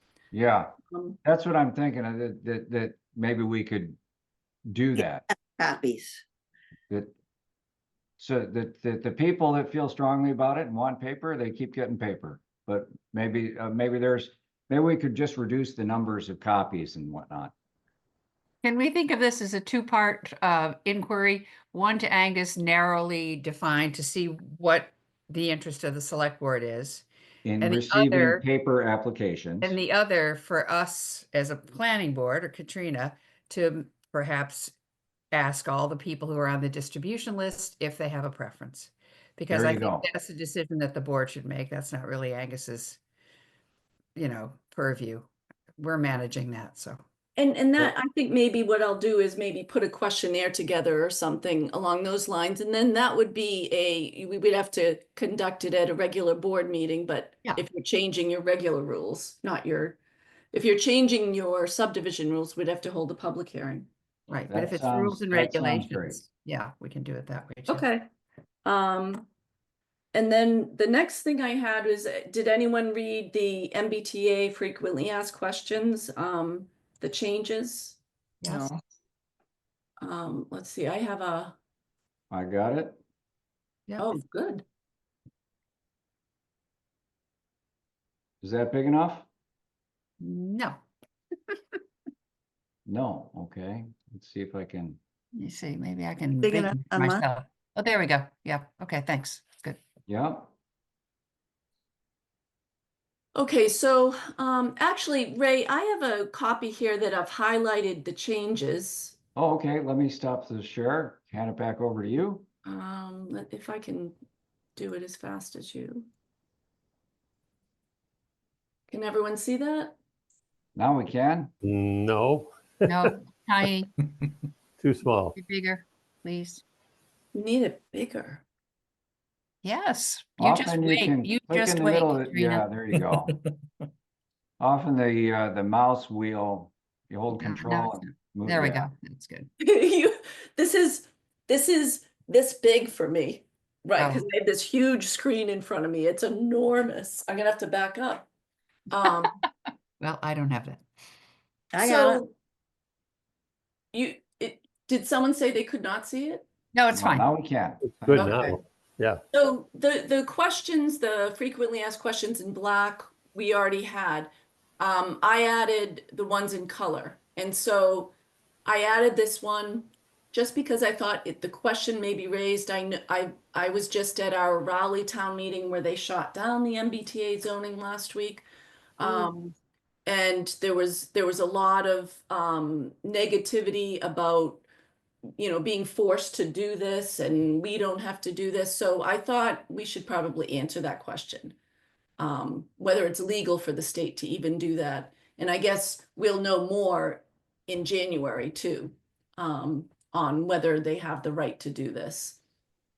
Yeah, Um, that's what I'm thinking, of, that, that, that maybe we could do that, copies. that. So that, that the people that feel strongly about it and want paper, they keep getting paper, but maybe, uh, maybe there's, maybe we could just reduce the numbers of copies and whatnot. Can we think of this as a two-part uh, inquiry? One to Angus narrowly defined to see what the interest of the select board is. In And the receiving other- paper applications, And the other for us as a planning board or Katrina to perhaps ask all the people who are on the distribution list if they have a preference. Because There I you think go. that's a decision that the board should make. That's not really Angus's, you know, purview. We're managing that, so. And, and that, I think maybe what I'll do is maybe put a questionnaire together or something along those lines. And then that would be a, we would have to conduct it at a regular board meeting, but Yeah. if you're changing your regular rules, not your, if you're changing your subdivision rules, we'd have to hold a public hearing. Right, but That if it's sounds- rules and that sounds great. regulations, yeah, we can do it that way. too. Okay. Um, and then the next thing I had was, uh, did anyone read the MBTA frequently asked questions, um, the changes? Yes. Um, let's see, I have a, I got it, Yeah. oh, good. is that big enough? No, No, okay, let's see if I can, let me see, maybe I can. Big big enough it a month? myself. Oh, there we go. Yeah, okay, thanks. Good. yeah, Okay, so um, actually, Ray, I have a copy here that I've highlighted the changes. oh, okay, let me stop the share, hand it back over to you. Um, let- if I can do it as fast as you. Can everyone see that? Now we can, No, No, tiny, too small. be bigger, please. We Need it bigger. Yes, you just Often you can wait, you click in just the wait, middle, of- yeah, Katrina. there you go. Often the, uh, the mouse wheel, you hold No, no, control. Oh, it's and not. move- There we yeah. go, that's good. You, this is, this is this big for me, right? Oh. Because I have this huge screen in front of me. It's enormous. I'm gonna have to back up. Um, Well, I don't have that. I got it. so You, it, did someone say they could not see it? No, it's Well, fine. Now we can. It's Good Okay. now. So the, the questions, the frequently asked questions in black, we already had. Um, I added the ones in color. And so I added this one just because I thought it, the question may be raised. I kn- I, I was just at our Raleigh town meeting where they shot down the MBTA zoning last week. Um, and there was, there was a lot of, um, negativity about you know, being forced to do this and we don't have to do this. So I thought we should probably answer that question. Um, whether it's legal for the state to even do that. And I guess we'll know more in January too, um, on whether they have the right to do this.